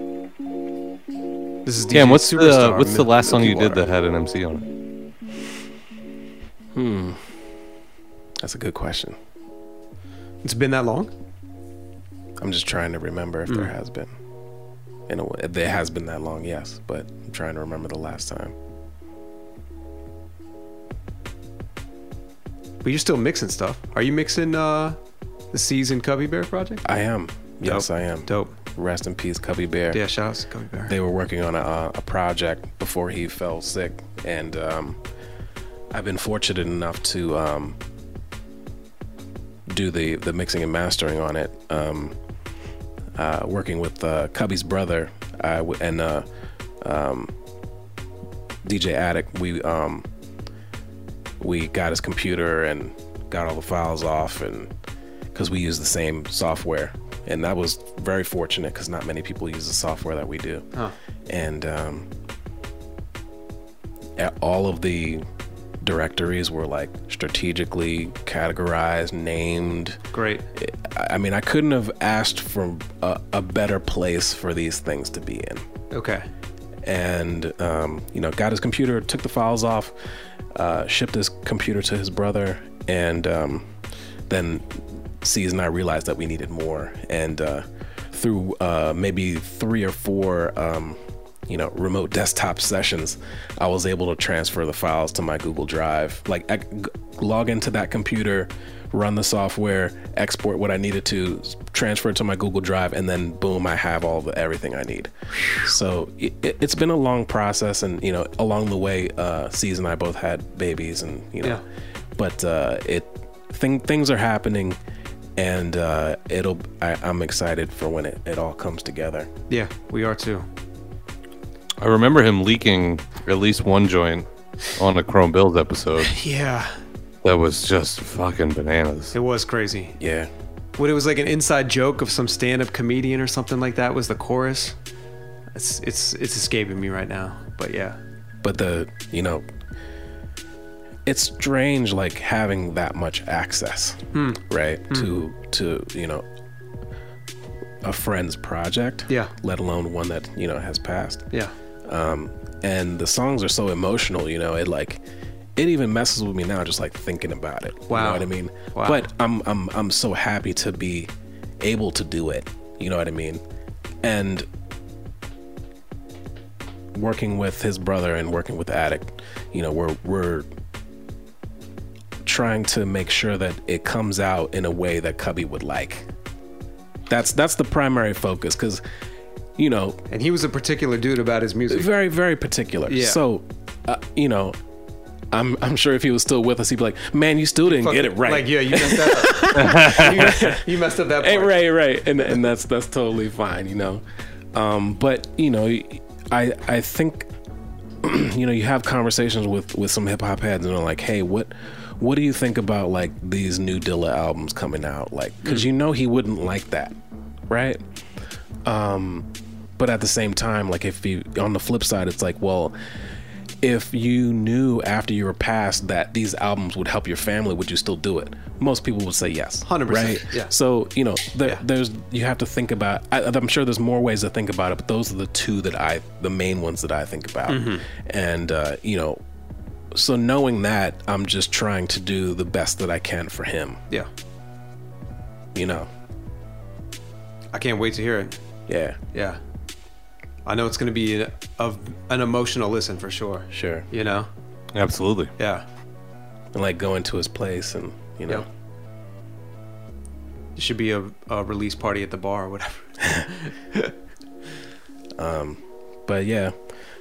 This is Cam, DJ what's the Superstar, what's the Mil- last song Milky you did Water. that had an MC on it? Hmm. That's a good question. It's been that long? I'm just trying to remember if there has been. In a way, there has been that long, yes, but I'm trying to remember the last time. But you're still mixing stuff. Are you mixing uh the Seas and Cubby Bear project? I am. Yes, I am. Dope. Rest in peace, Cubby Bear. Yeah, shout out to Cubby Bear. They were working on a, uh, a project before he fell sick, and um, I've been fortunate enough to um, do the the mixing and mastering on it. Um, uh, working with uh, Cubby's brother I w- and uh, um, DJ Attic, we um, we got his computer and got all the files off, and because we use the same software, and that was very fortunate because not many people use the software that we do, Huh. and um, a- all of the directories were like strategically categorized, named. Great. I I mean, I couldn't have asked for a, a better place for these things to be in. Okay. And, um, you know, got his computer, took the files off, uh, shipped his computer to his brother, and um, then C's and I realized that we needed more. And uh, through uh, maybe three or four, um, you know, remote desktop sessions, I was able to transfer the files to my Google Drive. Like, I g- log into that computer, run the software, export what I needed to, s- transfer it to my Google Drive, and then boom, I have all the everything I need. So it, it, it's been a long process, and you know, along the way, uh, C's and I both had babies, and you know, Yeah. but uh, it thing things are happening, and uh, it'll. I, I'm excited for when it, it all comes together. Yeah, we are too. I remember him leaking at least one joint on a Chrome Bills episode. Yeah. That was just fucking bananas. It was crazy. Yeah. What it was like an inside joke of some stand-up comedian or something like that was the chorus. It's it's it's escaping me right now. But yeah. But the you know, it's strange like having that much access, Hmm. right? Hmm. To to you know, a friend's project. Yeah. Let alone one that you know has passed. Yeah. um, and the songs are so emotional you know it like it even messes with me now just like thinking about it you know Wow. what i mean Wow. but I'm, I'm i'm so happy to be able to do it you know what i mean and working with his brother and working with addict you know we're we're trying to make sure that it comes out in a way that cubby would like that's that's the primary focus because you know and he was a particular dude about his music very very particular Yeah. so uh, you know I'm, I'm sure if he was still with us, he'd be like, "Man, you still didn't get it right." Like yeah, you messed that up. you, you messed up that. Hey, right, right, and and that's that's totally fine, you know. Um, but you know, I I think you know you have conversations with with some hip hop heads and they're like, hey, what what do you think about like these new Dilla albums coming out? Like, Mm. because you know he wouldn't like that, right? Um, but at the same time, like if you on the flip side, it's like, well. If you knew after you were passed that these albums would help your family, would you still do it? Most people would say yes. 100%, Right? yeah. So you know, there, there's you have to think about. I, I'm sure there's more ways to think about it, but those are the two that I, the main ones that I think about. Mhm. And uh, you know, so knowing that, I'm just trying to do the best that I can for him. Yeah. You know. I can't wait to hear it. Yeah. Yeah. I know it's going to be an, of an emotional listen for sure. Sure. You know. Absolutely. Yeah. And like going to his place and you know. It should be a, a release party at the bar or whatever. um, but yeah